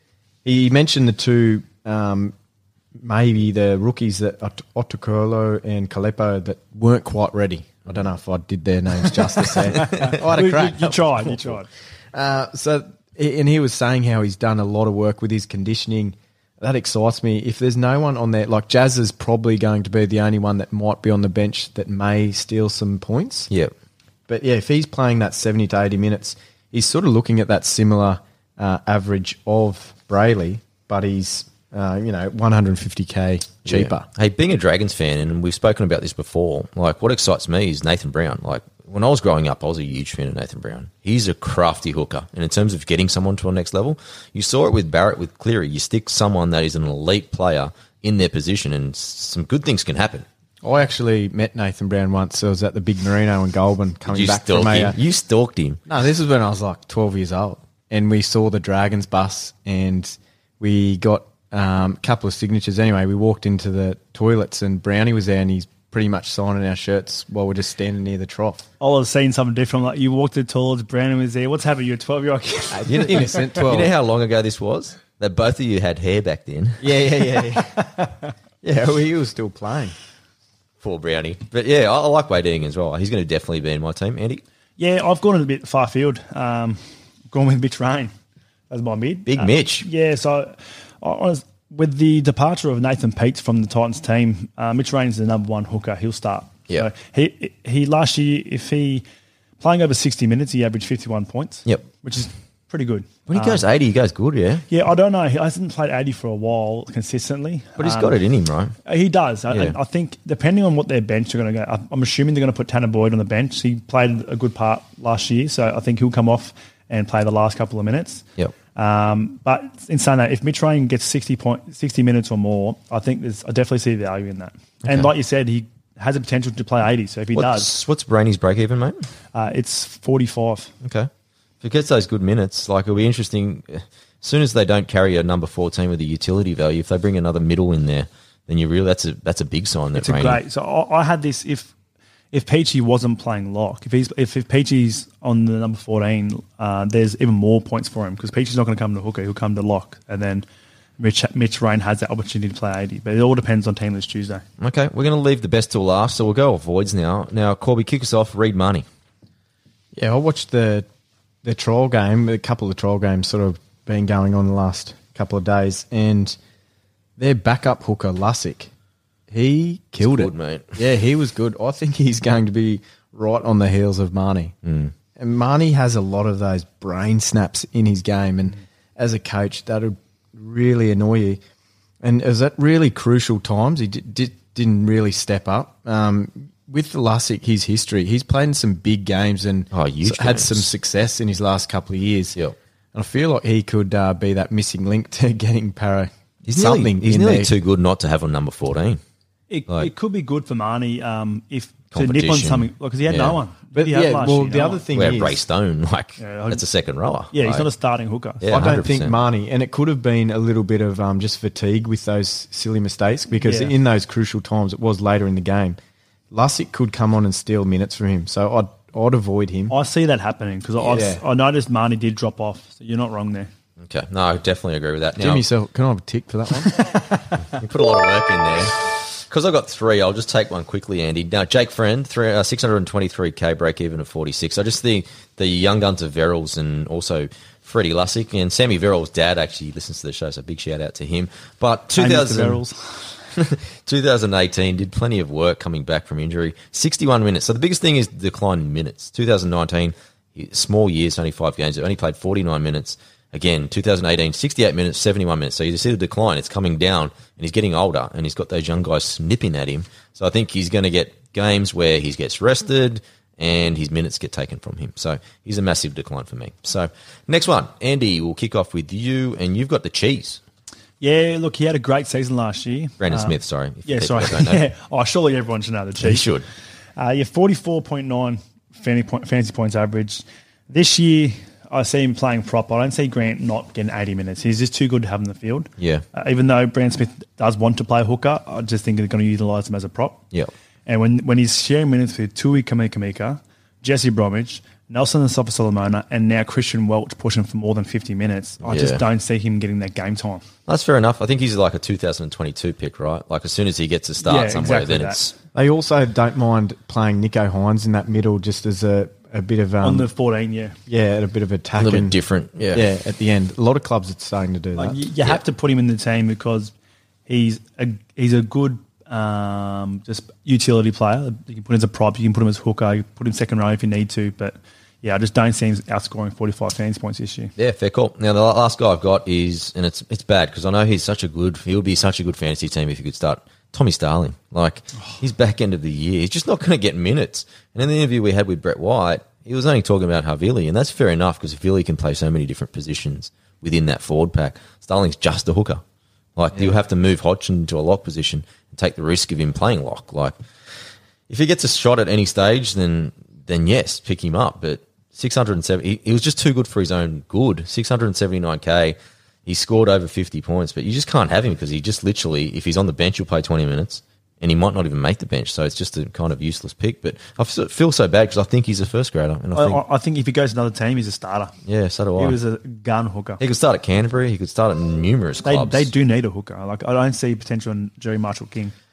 he mentioned the two, um, maybe the rookies that Ot- Otokolo and Kalepo that weren't quite ready. I don't know if I did their names justice there. Oh, I had a You, crack. you- you tried. You tried. Uh, so, and he was saying how he's done a lot of work with his conditioning. That excites me. If there's no one on there, like Jazz is probably going to be the only one that might be on the bench that may steal some points. Yeah. But yeah, if he's playing that 70 to 80 minutes, he's sort of looking at that similar uh, average of Brayley, but he's, uh, you know, 150K cheaper. Yeah. Hey, being a Dragons fan, and we've spoken about this before, like what excites me is Nathan Brown. Like when I was growing up, I was a huge fan of Nathan Brown. He's a crafty hooker. And in terms of getting someone to a next level, you saw it with Barrett, with Cleary. You stick someone that is an elite player in their position, and s- some good things can happen. I actually met Nathan Brown once. I was at the Big Merino in Goulburn coming You back stalked, from a. uh, him. you stalked him. No, this is when I was like 12 years old. And we saw the Dragons bus and we got um, a couple of signatures. Anyway, we walked into the toilets and Brownie was there and he's pretty much signing our shirts while we're just standing near the trough. I was seeing something different. Like you walked the towards Brandon was there. What's happened? You're a 12 year old kid. Innocent 12. You know how long ago this was? That both of you had hair back then. yeah, yeah, yeah. Yeah, yeah well, he was still playing. Poor Brownie. But yeah, I, I like Wade Egan as well. He's going to definitely be in my team, Andy. Yeah, I've gone a bit far field. Um, gone with Mitch Rain as my mid. Um, Big Mitch. Yeah, so I, I was- with the departure of Nathan Peets from the Titans team, uh, Mitch Rain is the number one hooker. He'll start. Yeah. So he he last year, if he playing over sixty minutes, he averaged fifty one points. Yep. which is pretty good. Um, When he goes 80, he goes good, yeah. Yeah, I don't know. He hasn't played eighty for a while consistently, But he's Um, got it in him, right? He does. I, Yeah. I think depending on what their bench are going to go, I- I'm assuming they're going to put Tanner Boyd on the bench. He played a good part last year, so I think he'll come off and play the last couple of minutes. Yep. Um, but in saying that, if Mitrain gets 60, point, 60 minutes or more, I think there's I definitely see value in that. And like you said, he has a potential to play 80. So if he does, What's, what's Brainy's break even, mate? uh, it's 45. Okay. If it gets those good minutes, like it'll be interesting. As soon as they don't carry a number 14 with a utility value, if they bring another middle in there, then you really that's a that's a big sign that It's a Brainy- great. So I, I had this if if Peachy wasn't playing lock, if he's if, if Peachy's on the number fourteen, uh, there's even more points for him because Peachy's not going to come to hooker; he'll come to lock, and then Mitch Mitch Rain has that opportunity to play eighty. But it all depends on teamless Tuesday. Okay, we're going to leave the best till last, so we'll go off voids now. Now, Corby, kick us off. Read money. Yeah, I watched the the trial game, a couple of trial games sort of been going on the last couple of days, and their backup hooker Lusick, he killed good, it, mate. Yeah, he was good. I think he's going to be right on the heels of Marnie, Hmm. mm. and Marnie has a lot of those brain snaps in his game, and as a coach, that would really annoy you. And is that really crucial times? He did, did, didn't really step up. Um, with Lusick, his history, he's played in some big games and Oh, huge had games. some success in his last couple of years. Yep. And I feel like he could uh, be that missing link to getting para He's something. nearly, he's in nearly there. too good not to have on number 14. It, Like- it could be good for Marnie um, if to nip on Competition. something because he had Yeah. no one. But He had yeah, last well, year, the no other one. thing We have is, Ray Stone. Like, Yeah, I- that's a second rower. yeah, he's Like, not a starting hooker. Yeah. I don't think 100%. Marnie, and it could have been a little bit of um, just fatigue with those silly mistakes because Yeah. in those crucial times, it was later in the game. Lusick could come on and steal minutes from him, so I'd I'd avoid him. I see that happening because Yeah. I noticed Marnie did drop off. So you're not wrong there. Okay, no, I definitely agree with that. Now, Jimmy, so can I have a tick for that one? You put a lot of work in there. Because I've got three, I'll just take one quickly, Andy. Now, Jake Friend, three, uh, 623k break even of 46. I just think the young guns of Verrills and also Freddie Lussick and Sammy Verrills' dad actually listens to the show, so big shout out to him. But Hey, Mr. 2000, Verrills. 2018 did plenty of work coming back from injury, 61 minutes. So the biggest thing is the decline in minutes. 2019, he- small years, only five games, only played 49 minutes. Again, 2018, 68 minutes, 71 minutes. So you see the decline. It's coming down, and he's getting older, and he's got those young guys snipping at him. So I think he's going to get games where he gets rested and his minutes get taken from him. So he's a massive decline for me. So next one, Andy, we'll kick off with you, and you've got the cheese. Yeah, look, he had a great season last year. Brandon Um, Smith, sorry. if Yeah, people sorry. don't know. yeah. Oh, surely everyone should know the He Chiefs. should. Uh, yeah, 44.9 fantasy, point, fantasy points average. This year, I see him playing prop. I don't see Grant not getting 80 minutes. He's just too good to have in the field. Yeah. Uh, even though Brand Smith does want to play hooker, I just think they're going to utilise him as a prop. Yeah. And when, when he's sharing minutes with Tui Kamikamika, Jesse Bromwich, Nelson and Sofa Solomona, and now Christian Welch pushing for more than 50 minutes, I Yeah. just don't see him getting that game time. That's fair enough. I think he's like a 2022 pick, right? Like as soon as he gets a start Yeah, somewhere, exactly then that. it's They also don't mind playing Nico Hines in that middle just as a, a bit of um, On the 14, yeah. yeah, a bit of attack a little bit and- different. Yeah. Yeah, at the end, a lot of clubs are starting to do Like that. you, you have to put him in the team because he's a he's a good um, just utility player. You can put him as a prop, you can put him as hooker, you can put him second row if you need to. But yeah, I just don't see him outscoring forty five fantasy points this year. Yeah, fair call. Now the la- last guy I've got is, and it's it's bad because I know he's such a good. He would be such a good fantasy team if he could start. Tommy Starling, like Oh. his back end of the year, he's just not going to get minutes. And in the interview we had with Brett White, he was only talking about Havili, and that's fair enough because Havili can play so many different positions within that forward pack. Starling's just a hooker. Like you have to move Hodgson to a lock position and take the risk of him playing lock. Like if he gets a shot at any stage, then then yes, pick him up. But 670, he, he was just too good for his own good. 679k, he scored over 50 points, but you just can't have him because he just literally, if he's on the bench, he'll play 20 minutes, and he might not even make the bench. So it's just a kind of useless pick. But I f- feel so bad because I think he's a first grader, and I I, think I, I think if he goes to another team, he's a starter. yeah, so do I. He was a gun hooker. he could start at Canterbury. He could start at numerous They, clubs. they do need a hooker. Like I don't see potential in Jerry Marshall King.